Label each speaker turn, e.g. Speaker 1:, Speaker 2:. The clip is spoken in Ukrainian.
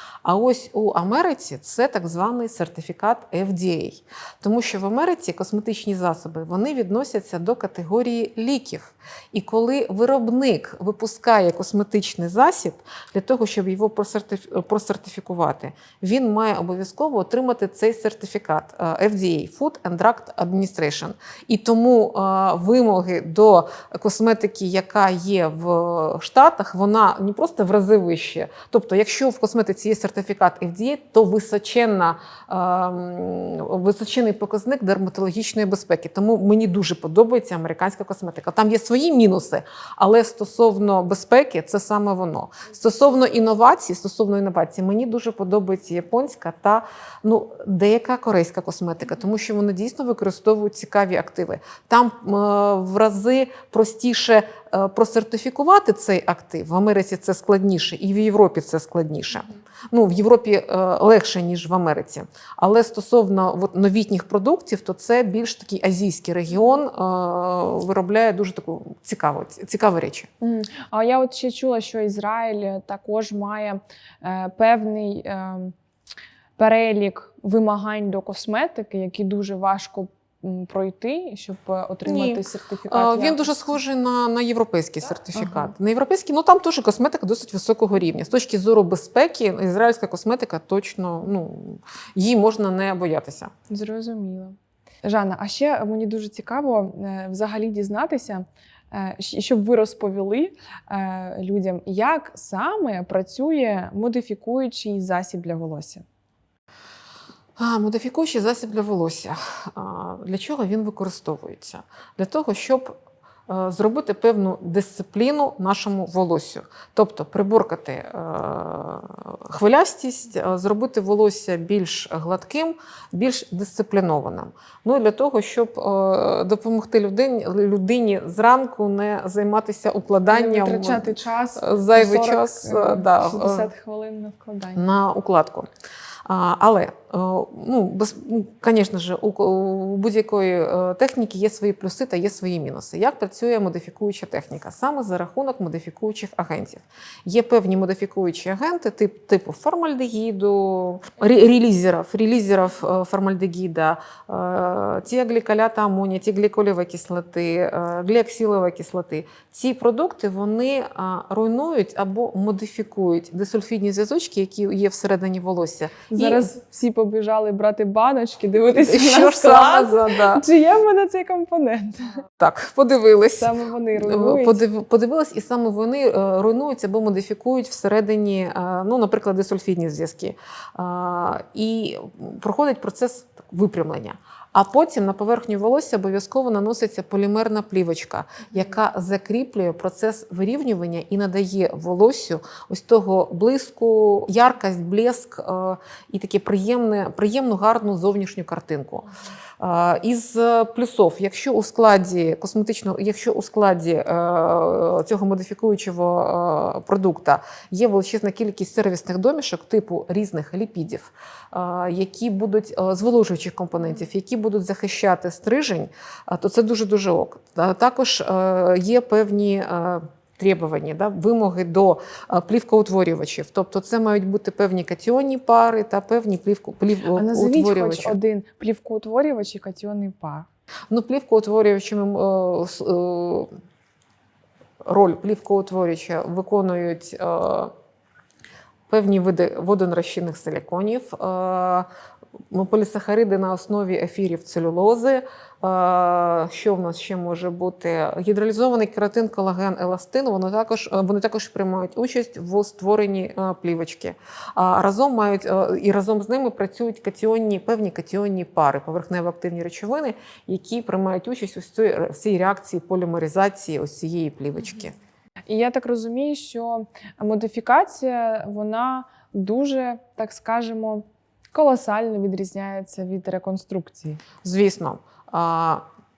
Speaker 1: А ось у Америці це так званий сертифікат FDA. Тому що в Америці косметичні засоби вони відносяться до категорії ліків. І коли виробник випускає косметичний засіб для того, щоб його просертифікувати, він має обов'язково отримати цей сертифікат е, FDA Food and Drug Administration. І тому е, вимоги до косметики, яка є в Штатах, вона не просто в рази вище. Тобто, якщо в косметиці є сертифікат FDA, то височенна, е, височений показник дерматологічної безпеки. Тому мені дуже подобається американська косметика. Там є свої мінуси, але стосовно безпеки, це саме воно. Стосовно інновацій, стосовно інновацій, мені дуже подобається японська та ну, деяка корейська косметика, тому що вони дійсно використовують цікаві активи. Там е, в рази простіше е, просертифікувати цей актив. В Америці це складніше, і в Європі це складніше. Ну, в Європі е, легше, ніж в Америці. Але стосовно от, новітніх продуктів, то це більш такий азійський регіон е, виробляє дуже таку цікаву, цікаві речі.
Speaker 2: А я от ще чула, що Ізраїль також має е, певний е, перелік вимагань до косметики, які дуже важко пройти, щоб е, отримати
Speaker 1: Ні.
Speaker 2: сертифікат.
Speaker 1: Він
Speaker 2: якості.
Speaker 1: дуже схожий на, на європейський сертифікат.
Speaker 2: Ага.
Speaker 1: На європейський, ну там теж косметика досить високого рівня. З точки зору безпеки, ізраїльська косметика точно ну, її можна не боятися.
Speaker 2: Зрозуміло. Жанна, а ще мені дуже цікаво е, взагалі дізнатися, е, щоб ви розповіли людям, як саме працює модифікуючий засіб для волосся.
Speaker 1: Модифікуючий засіб для волосся. Для чого він використовується? Для того, щоб е, зробити певну дисципліну нашому волоссю. Тобто приборкати е, хвилястість, е, зробити волосся більш гладким, більш дисциплінованим. Ну і для того, щоб допомогти людині, людині зранку не займатися
Speaker 2: Не
Speaker 1: укладанням
Speaker 2: витрачати час
Speaker 1: зайвий
Speaker 2: 40,
Speaker 1: час
Speaker 2: е,
Speaker 1: е, да,
Speaker 2: хвилин на вкладання.
Speaker 1: на укладку. Але, е, ну, без, ну, звісно ж, у, будь-якої е, техніки є свої плюси та є свої мінуси. Як працює модифікуюча техніка? Саме за рахунок модифікуючих агентів. Є певні модифікуючі агенти, тип, типу формальдегіду, релізерів, релізерів е, формальдегіда, тіагліколята амонія, тігліколівої кислоти, е, кислоти. Ці продукти вони руйнують або модифікують дисульфідні зв'язочки, які є всередині волосся.
Speaker 2: Зараз всі побіжали брати баночки, дивитися
Speaker 1: Що
Speaker 2: на
Speaker 1: саме
Speaker 2: склад.
Speaker 1: да.
Speaker 2: Чи є в мене цей компонент?
Speaker 1: так, подивились.
Speaker 2: Саме вони руйнують.
Speaker 1: Подивились, і саме вони руйнуються або модифікують всередині, е, ну, наприклад, дисульфідні зв'язки. І проходить процес випрямлення. А потім на поверхню волосся обов'язково наноситься полімерна плівочка, яка закріплює процес вирівнювання і надає волоссю ось того блиску, яркость, блеск е, і таке приємне, приємну, гарну зовнішню картинку. Із е, плюсов, якщо у складі косметичного, якщо у складі е, цього модифікуючого е, продукта є величезна кількість сервісних домішок типу різних ліпідів, які будуть зволожуючих компонентів, які будуть захищати стрижень, то це дуже дуже ок. Також є певні. Требування, да, вимоги до е, плівкоутворювачів. Тобто це мають бути певні катіонні пари та певні
Speaker 2: А назвіть
Speaker 1: плівкоутворювачі.
Speaker 2: хоч один плівкоутворювач і катіонний пар.
Speaker 1: Ну, плівкоутворювачами е, е, роль плівкоутворювача виконують е, певні види водонрозчинних силіконів, е, полісахариди на основі ефірів целюлози. Що в нас ще може бути? Гідролізований кератин, колаген, еластин. Вони також, е, вони також приймають участь в створенні е, плівочки. А разом мають е, і разом з ними працюють катіонні, певні катіонні пари, поверхнево-активні речовини, які приймають участь у цій, в цій реакції полімеризації ось цієї плівочки.
Speaker 2: І я так розумію, що модифікація вона дуже, так скажемо, колосально відрізняється від реконструкції.
Speaker 1: Звісно,